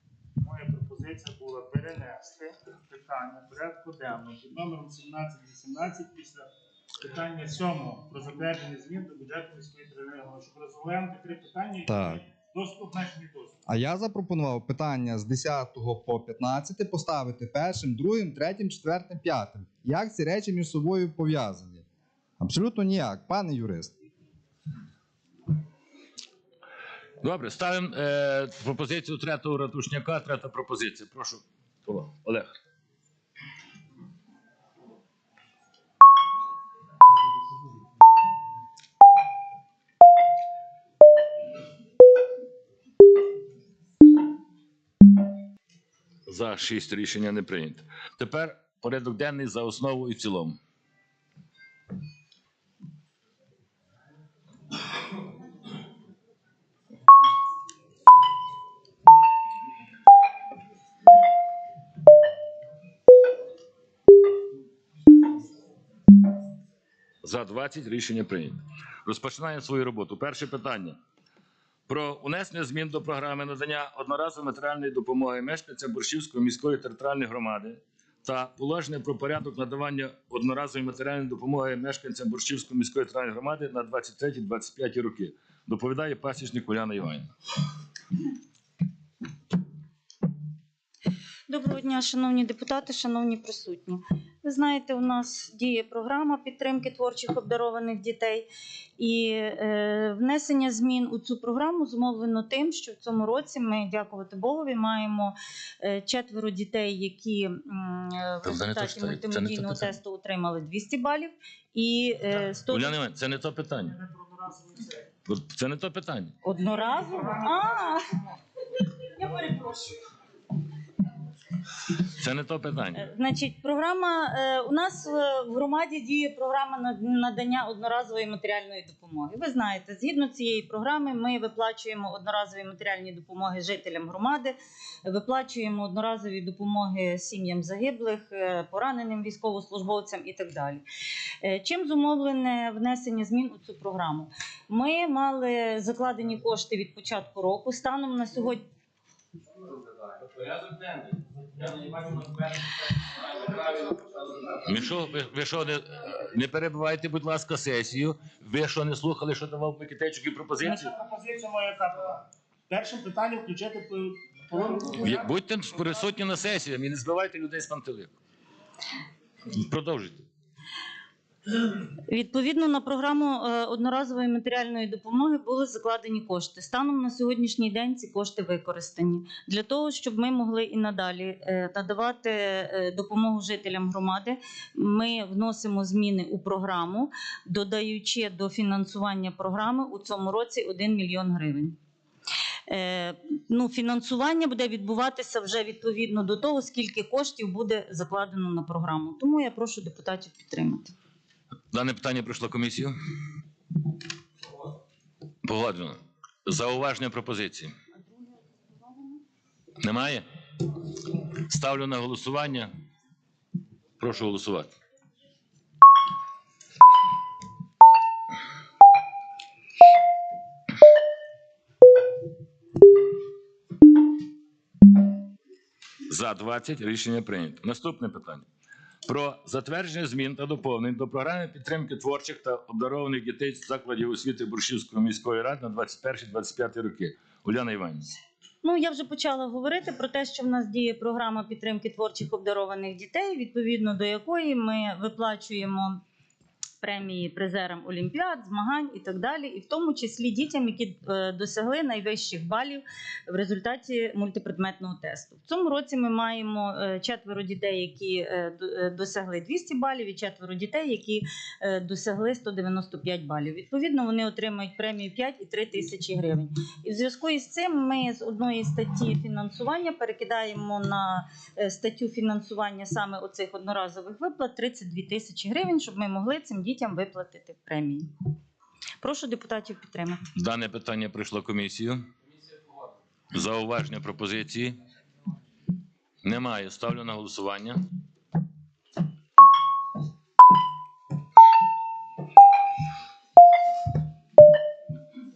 Моя пропозиція була перенести питання порядку денного під номером 17-18 після питання 7 про затвердження змін до бюджету міської територіальної щоб розглянути три питання, Так. доступ, обмежений доступ. А я запропонував питання з 10 по 15 поставити першим, другим, третім, четвертим, п'ятим. Як ці речі між собою пов'язані? Абсолютно ніяк, пане юрист. Добре, ставимо е, пропозицію третього ратушняка. Третя пропозиція. Прошу. Олег. За 6 рішення не прийнято. Тепер порядок денний за основу і в цілому. За 20 рішення прийнято. Розпочинаємо свою роботу. Перше питання. Про унесення змін до програми надання одноразової матеріальної допомоги мешканцям Борщівської міської територіальної громади та положення про порядок надавання одноразової матеріальної допомоги мешканцям Борщівської міської територіальної громади на 23-25 роки. Доповідає пасічник Уляна Іванівна. Доброго дня, шановні депутати, шановні присутні. Ви знаєте, у нас діє програма підтримки творчих обдарованих дітей, і е, внесення змін у цю програму зумовлено тим, що в цьому році ми, дякувати Богові, маємо е, четверо дітей, які е, в результаті мультимедійного тесту отримали 200 балів. І е, 100... Уляна Іванівна, це не то питання. Це не то питання. одноразово. А, я перепрошую. Це не то питання. Е, Значить, програма е, у нас е, в громаді діє програма над- надання одноразової матеріальної допомоги. Ви знаєте, згідно цієї програми, ми виплачуємо одноразові матеріальні допомоги жителям громади, виплачуємо одноразові допомоги сім'ям загиблих, е, пораненим військовослужбовцям і так далі. Е, Чим зумовлене внесення змін у цю програму? Ми мали закладені кошти від початку року. Станом на сьогодні. Ви що, ви, ви що не, не перебивайте, будь ласка, сесію. Ви що не слухали, що давав Микитейчук і пропозицію? Наша пропозиція моя яка була? Першим питанням включити по- по- Будьте присутні на сесії і не збивайте людей з пантелику. Продовжуйте. Відповідно на програму е, одноразової матеріальної допомоги були закладені кошти. Станом на сьогоднішній день ці кошти використані для того, щоб ми могли і надалі е, надавати е, допомогу жителям громади. Ми вносимо зміни у програму, додаючи до фінансування програми у цьому році 1 мільйон гривень. Ну, фінансування буде відбуватися вже відповідно до того, скільки коштів буде закладено на програму. Тому я прошу депутатів підтримати. Дане питання пройшло комісію. Погоджено. Зауваження пропозиції. Немає? Ставлю на голосування. Прошу голосувати. За 20 рішення прийнято. Наступне питання. Про затвердження змін та доповнень до програми підтримки творчих та обдарованих дітей з закладів освіти Буршівської міської ради на 21-25 роки. Уляна Іванівна. Ну, я вже почала говорити про те, що в нас діє програма підтримки творчих обдарованих дітей, відповідно до якої ми виплачуємо премії призерам олімпіад, змагань і так далі, і в тому числі дітям, які е, досягли найвищих балів в результаті мультипредметного тесту. В цьому році ми маємо е, четверо дітей, які е, до- досягли 200 балів, і четверо дітей, які досягли 195 балів. Відповідно, вони отримають премію 5 і 3 тисячі гривень. І в зв'язку із цим ми з одної статті фінансування перекидаємо на статтю фінансування саме оцих одноразових виплат 32 тисячі гривень, щоб ми могли цим дітям виплатити премії. Прошу депутатів підтримати. Дане питання пройшло комісію. Зауваження пропозиції. Немає. Ставлю на голосування.